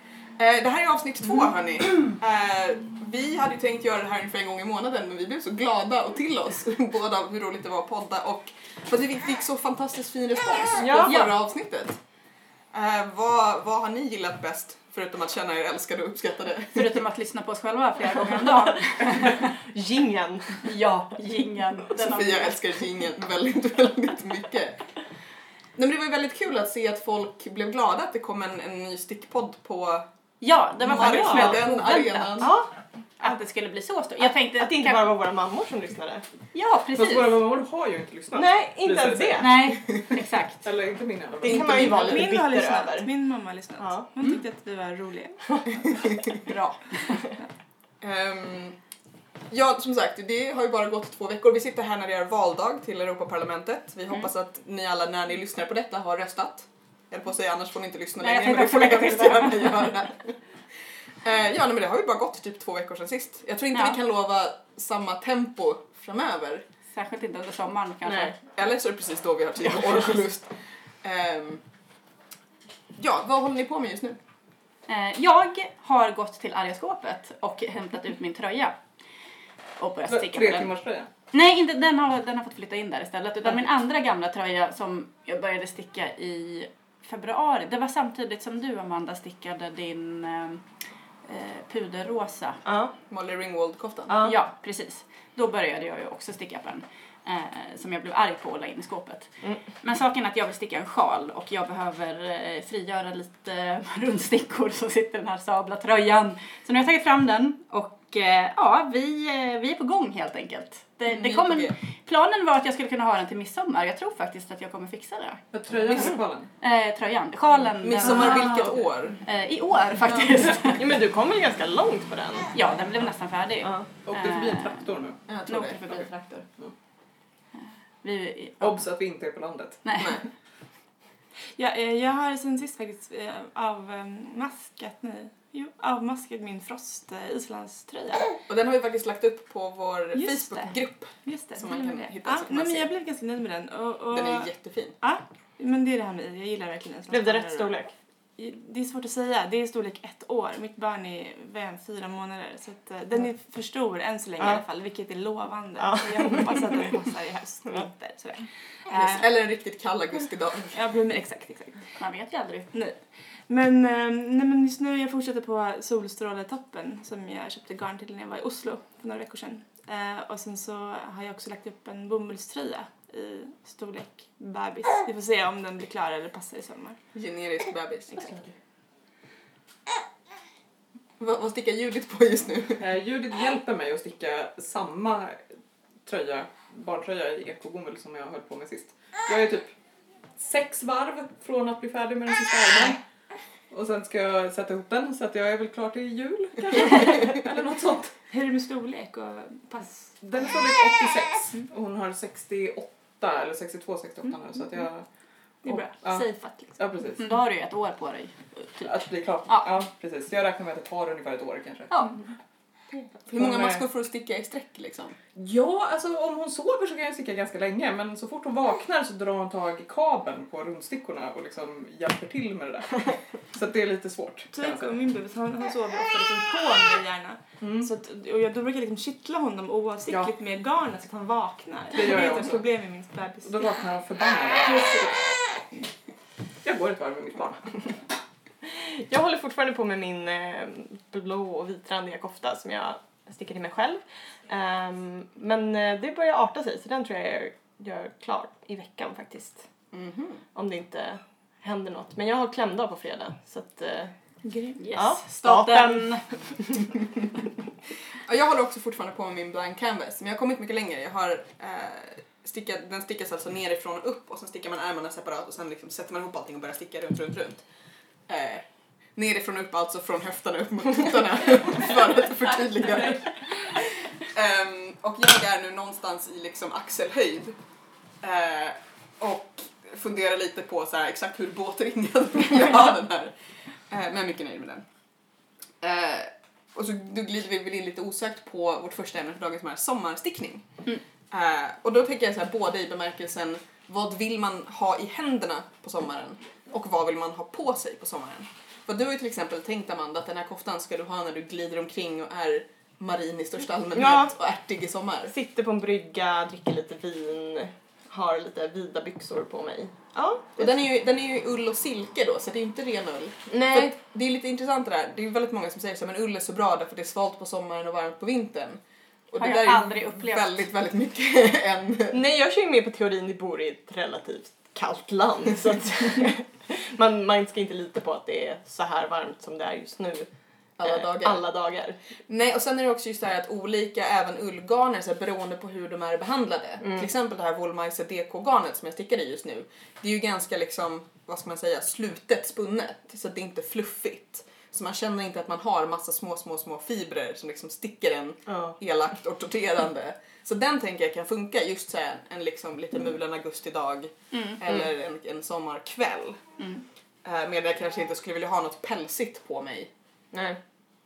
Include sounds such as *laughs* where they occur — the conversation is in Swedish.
Eh, Det här är avsnitt två hörni. Eh, Vi hade ju tänkt göra det här ungefär en gång i månaden men vi blev så glada och till oss *laughs* båda av hur roligt det var att podda och för att vi fick så fantastiskt fin respons Ja. på förra avsnittet. Eh, Vad, vad har ni gillat bäst förutom att känna er älskade och uppskattade? Förutom att lyssna på oss själva flera gånger om dagen. *laughs* Gingen. Ja, gingen. Sofia älskar jingeln väldigt, väldigt mycket. Nej, men det var ju väldigt kul att se att folk blev glada att det kom en, en ny stickpodd på Ja, det var faktiskt Marknaden, väldigt arenan. Ja, att det skulle bli så stort. Jag tänkte att det inte bara var våra mammor som lyssnade. Ja, Fast precis. våra mammor har ju inte lyssnat. Nej, inte Visar ens sig. det. Nej, *laughs* exakt. Eller inte min i alla Det kan man ju vara lite Min har bitter lyssnat. över. Min mamma har lyssnat. Ja. Hon tyckte att vi var roliga. *laughs* Bra. *laughs* Ehm, ja, som sagt, det har ju bara gått två veckor. Vi sitter här när det är valdag till Europaparlamentet. Vi hoppas att ni alla när ni lyssnar på detta har röstat. Jag höll på att säga annars får ni inte lyssna längre, men det får ni faktiskt göra. Eh, ja, nej, men det har ju bara gått typ två veckor sedan sist. Jag tror inte Ja. vi kan lova samma tempo framöver. Särskilt inte under sommaren kanske. Nej. Eller så är det precis då vi har tid och ork och lust. Ehm, ja, vad håller ni på med just nu? Eh, Jag har gått till arga skåpet och hämtat ut min tröja. Och börjat sticka på Tre den. timmars tröja. Nej, inte, den, har, den har fått flytta in där istället. Utan min andra gamla tröja som jag började sticka i februari. Det var samtidigt som du Amanda stickade din eh, eh, puderrosa. Ja. Molly Ringwald-koftan? Ja. Ja, precis. Då började jag ju också sticka på den. Eh, som jag blev arg på och la in i skåpet. Mm. Men saken är att jag vill sticka en sjal och jag behöver eh, frigöra lite *laughs* rundstickor så sitter den här sabla tröjan. Så nu har jag tagit fram den och eh, ja, vi, eh, vi är på gång helt enkelt. Det, det är kommer, planen var att jag skulle kunna ha den till midsommar. Jag tror faktiskt att jag kommer fixa det. Tröjan eller sjalen? Eh, tröjan, sjalen. den- Midsommar vilket år? Eh, I år faktiskt. *laughs* ja, men du kom väl ganska långt på den? ja, den blev nästan färdig. Ja. Åkte förbi en traktor nu. Jag Nu tror det. förbi en traktor. Ja. Vi, Obs att vi inte är på landet. nej. Nej. *laughs* Ja, eh, jag har sen sist faktiskt eh, avmaskat, nej, jo, avmaskat min Frost eh, islandströja. Och den har vi faktiskt lagt upp på vår Just. Facebookgrupp. Just det. Som man kan det. hitta Ja, kan nej, men jag blev ganska nöjd med den. Och, och, Den är jättefin. Ja, men det är det här med, jag gillar verkligen Blev det islandströjor. rätt storlek? Det är svårt att säga. Det är storlek ett år. Mitt barn är vem, fyra månader. Så att, eh, den är för stor än så länge Ja. i alla fall, vilket är lovande. Ja. Jag hoppas att den *laughs* passar i höst, vinter. Sådär. Eh, Eller en riktigt kall augustidag. ja, men exakt, exakt. Man vet ju aldrig. Nej. Men, eh, nej, men just nu jag fortsätter på solstråletoppen som jag köpte garn till när jag var i Oslo för några veckor sedan. Eh, och sen så har jag också lagt upp en bomullströja i storlek bebis. Vi får se om den blir klar eller passar i sommar. Generisk bebis. *laughs* Vad, vad stickar Judith på just nu? Eh, Judith hjälper mig att sticka samma tröja, barntröja i ekobomull som jag höll på med sist. Jag är typ sex varv från att bli färdig med den sista ärmen. Och sen ska jag sätta ihop den så att jag är väl klar till jul kanske. *laughs* Eller något sånt. Hur är det med storlek och pass? Den är storlek 86 och hon har 68 eller 62, 68 nu så att jag... Det är bra. Ja. Safeat liksom. Ja precis. Mm, Då har du ju ett år på dig. Typ. Att bli klar. Ja. Ja. precis. Jag räknar med att det tar ungefär ett år kanske. Ja. Hur många maskor får du sticka i sträck liksom? Ja, alltså om hon sover så kan jag sticka ganska länge men så fort hon vaknar så drar hon tag i kabeln på rundstickorna och liksom hjälper till med det där. *laughs* Så att det är lite svårt. Typ säga. min bebis, han, han sover ofta liksom på mig gärna. Mm. Så att, och jag, då brukar jag liksom kittla honom oavsiktligt med garnet så att han vaknar. Det gör jag är ett problem med min bebis. Och då vaknar han förbannad. Jag går ett varv med mitt barn. Jag håller fortfarande på med min eh, blå och vitrandiga kofta som jag stickar till mig själv. Ehm, men eh, det börjar arta sig så den tror jag jag gör klar i veckan faktiskt. Mhm. Om det inte händer något. Men jag har klämdag på fredag så att eh, Grymt. Yes. Ja, Staten. *laughs* Ja, jag håller också fortfarande på med min blank canvas, men jag har kommit mycket längre. Jag har eh, stickat, den stickas alltså nerifrån och upp och sen stickar man ärmarna separat och sen liksom sätter man ihop allting och börjar sticka runt, runt, runt. Eh, nerifrån upp, alltså från höfterna upp mot tuttarna *laughs* för att förtydliga. Ehm, och jag är nu någonstans i liksom axelhöjd Eh, och funderar lite på så här, exakt hur båtringad jag ha den här. Eh, men mycket nöjd med den. Eh, och så då glider vi väl in lite osökt på vårt första ämne för dagen som är sommarstickning. Mm. Eh, och då tänker jag så här, både i bemärkelsen vad vill man ha i händerna på sommaren och vad vill man ha på sig på sommaren. För du har ju till exempel tänkt Amanda att den här koftan ska du ha när du glider omkring och är marin i största allmänhet Ja. och ärtig i sommar. Sitter på en brygga, dricker lite vin, har lite vida byxor på mig. Ja. Och den är ju, den är ju ull och silke då, så det är inte ren ull. För Nej. att det är lite intressant det där. Det är väldigt många som säger så men ull är så bra därför det är svalt på sommaren och varmt på vintern. Och Har det jag där är aldrig ju upplevt. väldigt, väldigt mycket *laughs* en... Nej, jag kör ju med på teorin vi bor i ett relativt kallt land. Så att *laughs* *laughs* man, man ska inte lita på att det är så här varmt som det är just nu. Alla eh, dagar. Alla dagar. Nej, och sen är det också just det här att olika, även ullgarner, så här, beroende på hur de är behandlade. Mm. Till exempel det här Woolmeister DK-garnet som jag stickar i just nu. Det är ju ganska liksom, vad ska man säga, slutet spunnet. Så att det är inte fluffigt. Så man känner inte att man har massa små, små, små fibrer som liksom sticker en Ja. elakt och torterande. Så den tänker jag kan funka just så här, en liksom lite Mm. mulen augustidag eller en, en sommarkväll. Mm. Eh, medan jag kanske inte skulle vilja ha något pälsigt på mig. Nej.